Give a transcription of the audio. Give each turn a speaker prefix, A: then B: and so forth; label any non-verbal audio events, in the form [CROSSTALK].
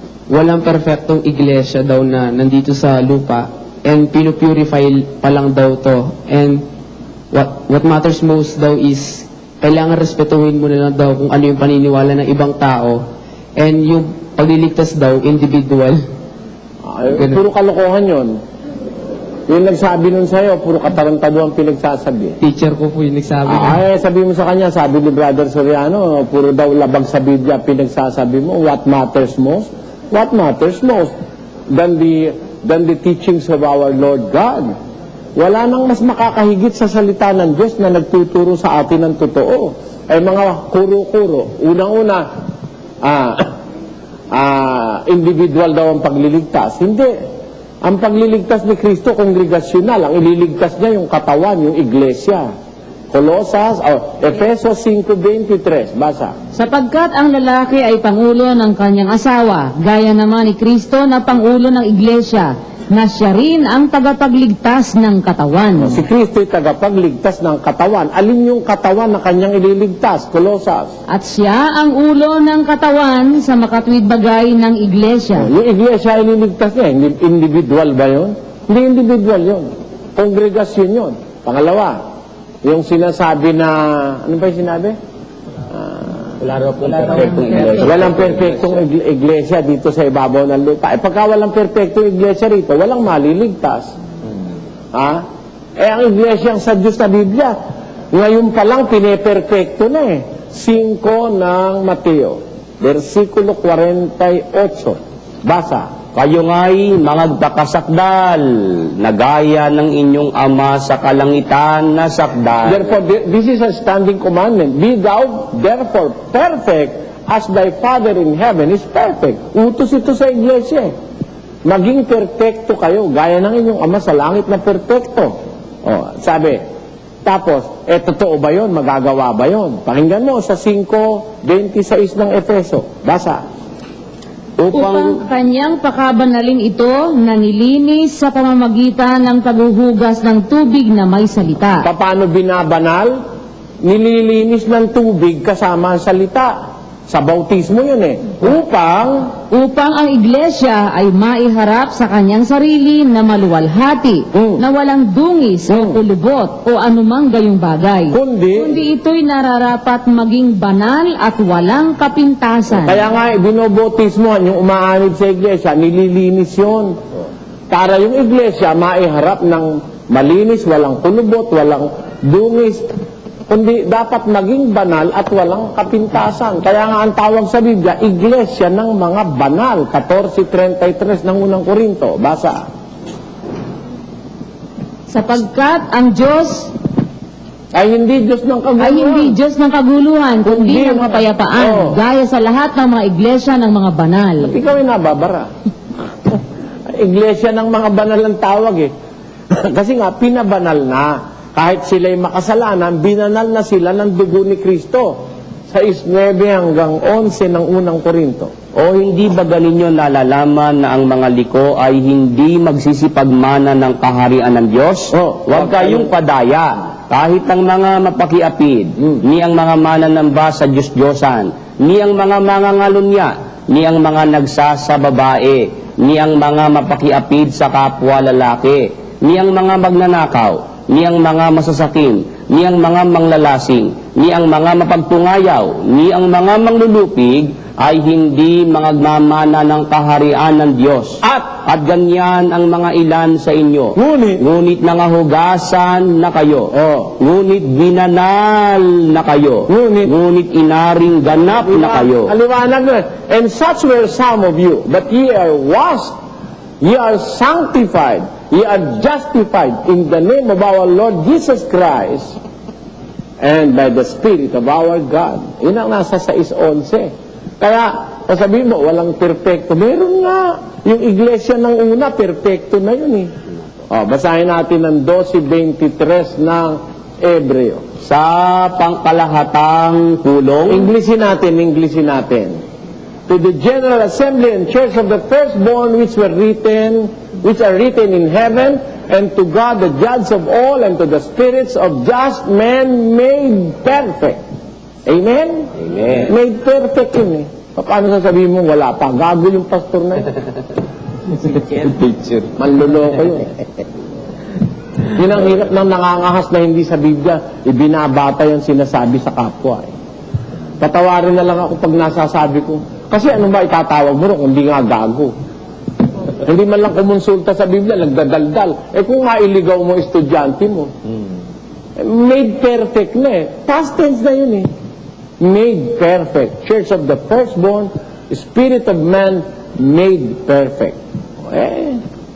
A: walang perfectong iglesia daw na nandito sa lupa and pinupurify pa lang daw to. And what what matters most daw is kailangan respetuhin mo na lang daw kung ano yung paniniwala ng ibang tao and yung pagliligtas daw individual.
B: Ay,
A: Ganun.
B: puro kalokohan yon. Yung nagsabi nun sa'yo, puro katarantado ang pinagsasabi.
A: Teacher ko po yung nagsabi.
B: Ah, Ay, sabi mo sa kanya, sabi ni Brother Soriano, puro daw labag sa Biblia pinagsasabi mo. What matters most? What matters most than the, than the teachings of our Lord God? Wala nang mas makakahigit sa salita ng Diyos na nagtuturo sa atin ng totoo. Ay mga kuro-kuro. Unang-una, ah, ah, individual daw ang pagliligtas. Hindi. Ang pagliligtas ni Kristo, kongregasyonal. Ang ililigtas niya yung katawan, yung iglesia. Colosas, oh, Efesos 5.23. Basa.
C: Sapagkat ang lalaki ay pangulo ng kanyang asawa, gaya naman ni Kristo na pangulo ng iglesia, na siya rin ang tagapagligtas ng katawan.
B: Si Kristo ay tagapagligtas ng katawan. Alin yung katawan na kanyang ililigtas? Colosas.
C: At siya ang ulo ng katawan sa makatwid bagay ng iglesia.
B: Yung iglesia ay ililigtas niya. Hindi individual ba yun? Hindi individual yun. Kongregasyon yun. Pangalawa, yung sinasabi na, ano ba yung sinabi?
D: Wala raw pong perfectong iglesia.
B: Walang perfectong igle- iglesia dito sa ibabaw ng lupa. Eh, pagka walang perfectong iglesia rito, walang maliligtas. Ha? Eh, ang iglesia sa Diyos na Biblia, ngayon pa lang pineperfecto na eh. 5 ng Mateo, versikulo 48. Basa.
D: Kayo nga'y magpakasakdal, na gaya ng inyong ama sa kalangitan na sakdal.
B: Therefore, thi- this is a standing commandment. Be thou therefore perfect as thy Father in heaven is perfect. Utos ito sa iglesia. Maging perfecto kayo, gaya ng inyong ama sa langit na perfecto. Oh, sabi, tapos, eh, totoo ba yon? Magagawa ba yon? Pakinggan mo sa 5.26 ng Efeso. Basa.
C: Upang kanyang pakabanalin ito na nilinis sa pamamagitan ng paghuhugas ng tubig na may salita.
B: Paano binabanal? Nililinis ng tubig kasama ang salita. Sa bautismo yun eh. Upang
C: upang ang iglesia ay maiharap sa kanyang sarili na maluwalhati,
B: Mm.
C: na walang dungis o
B: Mm.
C: kulubot o anumang gayong bagay.
B: Kundi,
C: Kundi ito'y nararapat maging banal at walang kapintasan.
B: kaya nga, eh, binobotismohan yung umaanib sa iglesia, nililinis yun. Para yung iglesia maiharap ng malinis, walang kulubot, walang dungis, kundi dapat maging banal at walang kapintasan. Kaya nga ang tawag sa Biblia, iglesia ng mga banal. 14.33 ng unang Korinto. Basa.
C: Sapagkat ang Diyos
B: Ay hindi Diyos ng kaguluhan.
C: ay hindi Diyos ng kaguluhan, kundi
B: Kundi
C: ng kapayapaan,
B: Oo.
C: gaya sa lahat ng mga iglesia ng mga banal.
B: Ikaw ay nababara. [LAUGHS] Iglesia ng mga banal ang tawag eh. [LAUGHS] Kasi nga, pinabanal na. Kahit sila'y makasalanan, binanal na sila ng dugo ni Kristo. Sa 9 hanggang 11 ng unang Korinto.
D: O hindi ba ganinyo nalalaman na ang mga liko ay hindi magsisipagmana ng kaharian ng Diyos?
B: Oh,
D: Huwag kayong padaya. Kahit ang mga mapakiapid,
B: Hmm.
D: ni ang mga mananamba sa Diyos-Diyosan, ni ang mga mangangalunya, ni ang mga nagsasababae, ni ang mga mapakiapid sa kapwa lalaki, ni ang mga magnanakaw, ni ang mga masasakim, ni ang mga manglalasing, ni ang mga mapagtungayaw, ni ang mga manglulupig, ay hindi magmamana ng kaharian ng Diyos.
B: At,
D: At ganyan ang mga ilan sa inyo.
B: ngunit,
D: Ngunit nangahugasan na kayo.
B: oh,
D: Ngunit binanal na kayo.
B: Ngunit-
D: Ngunit inaring ganap na kayo.
B: Aliwanag na. And such were some of you, but ye are washed, ye are sanctified, ye are justified in the name of our Lord Jesus Christ and by the Spirit of our God. Yun ang nasa 6.11. Kaya, sasabihin mo, walang perfecto. Meron nga. Yung iglesia ng una, perfecto na yun eh. O, basahin natin ang 12.23 ng Ebreo.
D: Sa pangkalahatang pulong,
B: Englishin natin, Englishin natin. To the General Assembly and Church of the Firstborn which were written, which are written in heaven, and to God the Judge of all, and to the spirits of just men made perfect. Amen?
D: Amen.
B: Made perfect yun eh. Paano sasabihin mo, wala pa. Gago yung pastor na yun. [LAUGHS]
D: Picture.
B: Manluloko yun. Yun ang hirap ng nangangahas na hindi sa Biblia. Ibinabata yung sinasabi sa kapwa. Eh. Patawarin na lang ako pag nasasabi ko. Kasi ano ba itatawag mo rin kung hindi nga gago? hindi man lang kumonsulta sa Biblia, nagdadaldal. Eh kung mailigaw mo estudyante mo, eh, made perfect na eh. Past tense na yun eh. Made perfect. Church of the firstborn, Spirit of man, made perfect. Eh,